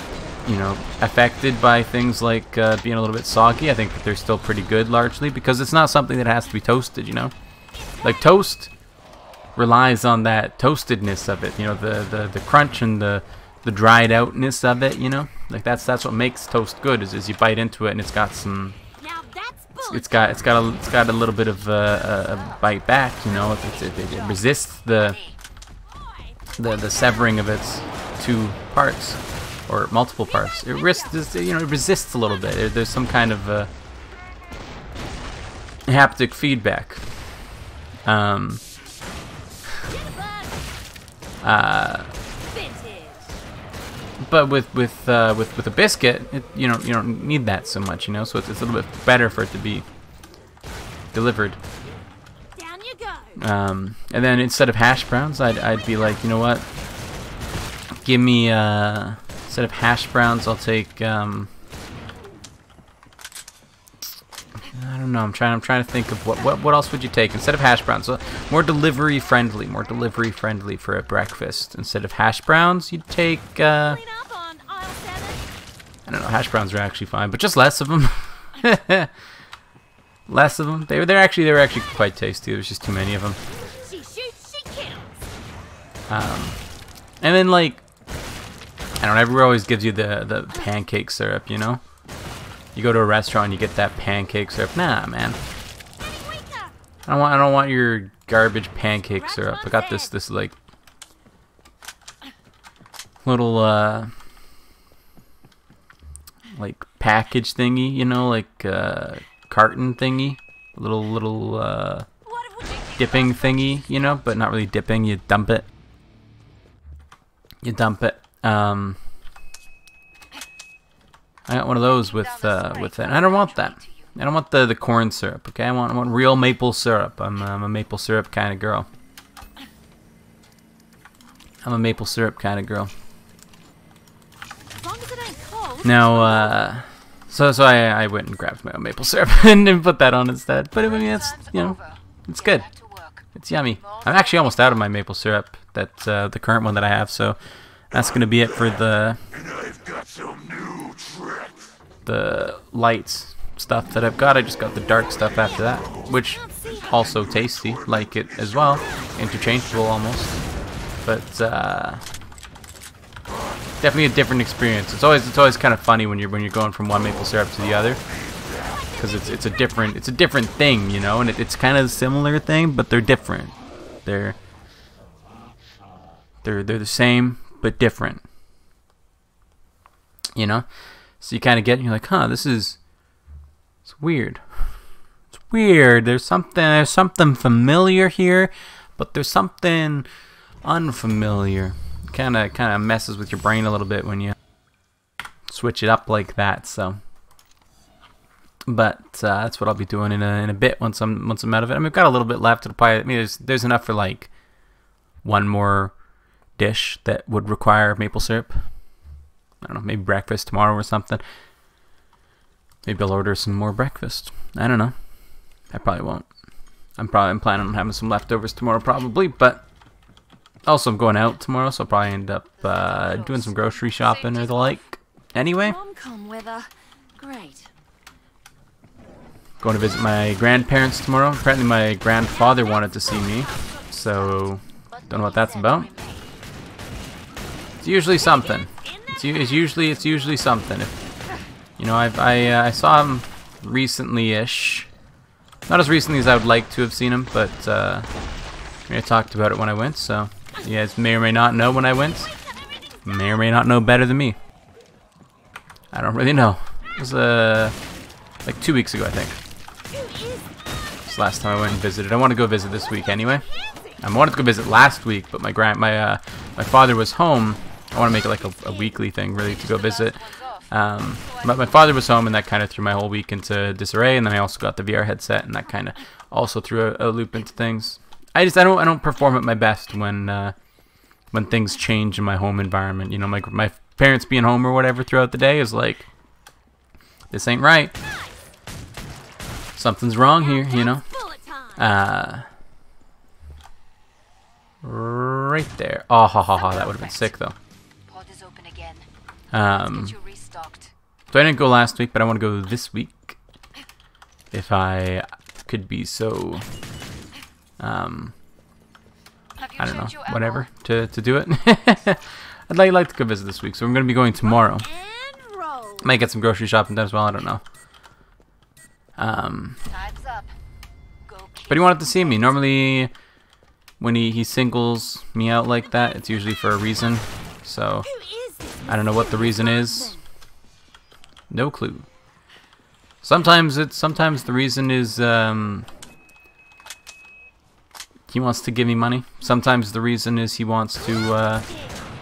you know, affected by things like uh, being a little bit soggy. I think that they're still pretty good largely because it's not something that has to be toasted, you know? Like toast relies on that toastedness of it, you know, the, the, the crunch and the, the dried outness of it, you know? Like that's that's what makes toast good is, is you bite into it and it's got some Bullet. it's got it's got a it's got a little bit of uh, a, a bite back, you know. It, it, it, resists the the the severing of its two parts or multiple parts. It resists, you know, it resists a little bit. There's some kind of uh, haptic feedback. Um, uh. But with with uh, with with a biscuit, it, you know, you don't need that so much, you know. So it's, it's a little bit better for it to be delivered. Down you go. Um, and then instead of hash browns, I'd, I'd be like, you know what? Give me, uh, instead of hash browns, I'll take, um, don't know. I'm trying. I'm trying to think of what what what else would you take instead of hash browns? More delivery friendly. More delivery friendly for a breakfast. Instead of hash browns, you'd take. Uh, Clean up on aisle seven. I don't know. Hash browns are actually fine, but just less of them. less of them. They were. They're actually. They were actually quite tasty. There's just too many of them. She shoots, she kills. Um, and then like, I don't know, everywhere always gives you the the pancake syrup, you know. You go to a restaurant, you get that pancake syrup. Nah, man, I don't want I don't want your garbage pancake syrup. I got this this like little uh like package thingy, you know, like uh carton thingy, little little uh What if we dipping thingy, you know, but not really dipping. You dump it. You dump it. Um, I got one of those with uh, with it. I don't want that. I don't want the the corn syrup. Okay, I want I want real maple syrup. I'm, I'm a maple syrup kind of girl. I'm a maple syrup kind of girl. Now, uh, so so I, I went and grabbed my own maple syrup and, and put that on instead. But I mean, it's Time's you know, it's good. back to work. It's yummy. I'm actually almost out of my maple syrup. That uh, the current one that I have. So that's gonna be it for the the lights stuff that I've got. I just got the dark stuff after that, which also tasty, like it as well, interchangeable almost. But uh, definitely a different experience. It's always it's always kind of funny when you're when you're going from one maple syrup to the other because it's it's a different it's a different thing, you know, and it, it's kind of a similar thing, but they're different. They're they're they're the same but different. You know, so you kind of get you're like, huh, this is it's weird. It's weird. There's something there's something familiar here, but there's something unfamiliar. Kind of kind of messes with your brain a little bit when you switch it up like that. So but uh, that's what I'll be doing in a, in a bit once I'm once I'm out of it. I mean, I've got a little bit left. It'll probably, I mean, there's there's enough for like one more dish that would require maple syrup. I don't know, maybe breakfast tomorrow or something. Maybe I'll order some more breakfast. I don't know. I probably won't. I'm probably I'm planning on having some leftovers tomorrow, probably. But also, I'm going out tomorrow, so I'll probably end up uh, doing some grocery shopping or the like. Anyway. Great. Going to visit my grandparents tomorrow. Apparently, my grandfather wanted to see me, so don't know what that's about. It's usually something. It's, it's usually it's usually something. If, you know, I've, I uh, I saw him recently-ish. Not as recently as I would like to have seen him, but uh, I talked about it when I went. So you guys may or may not know when I went. May or may not know better than me. I don't really know. It was uh, like two weeks ago, I think. It's last time I went and visited. I want to go visit this week anyway. I wanted to go visit last week, but my grand my uh, my father was home. I want to make it like a, a weekly thing, really, to go visit. Um, but my father was home, and that kind of threw my whole week into disarray. And then I also got the VR headset, and that kind of also threw a, a loop into things. I just I don't I don't perform at my best when uh, when things change in my home environment. You know, my my parents being home or whatever throughout the day is like this ain't right. Something's wrong here, you know. Uh, right there. Oh, ha, ha, ha, that would have been sick though. Um, Get you restocked. so I didn't go last week, but I want to go this week. If I could be so, um, I don't know, changed your ammo? whatever, to, to do it. I'd like, like to go visit this week, so I'm going to be going tomorrow. Might get some grocery shopping done as well, I don't know. Um, Time's up. Go keep But he wanted to see me. Normally, when he, he singles me out like that, it's usually for a reason. So, Who is this? I don't know what the reason is. No clue. Sometimes it's sometimes the reason is um, he wants to give me money. Sometimes the reason is he wants to uh,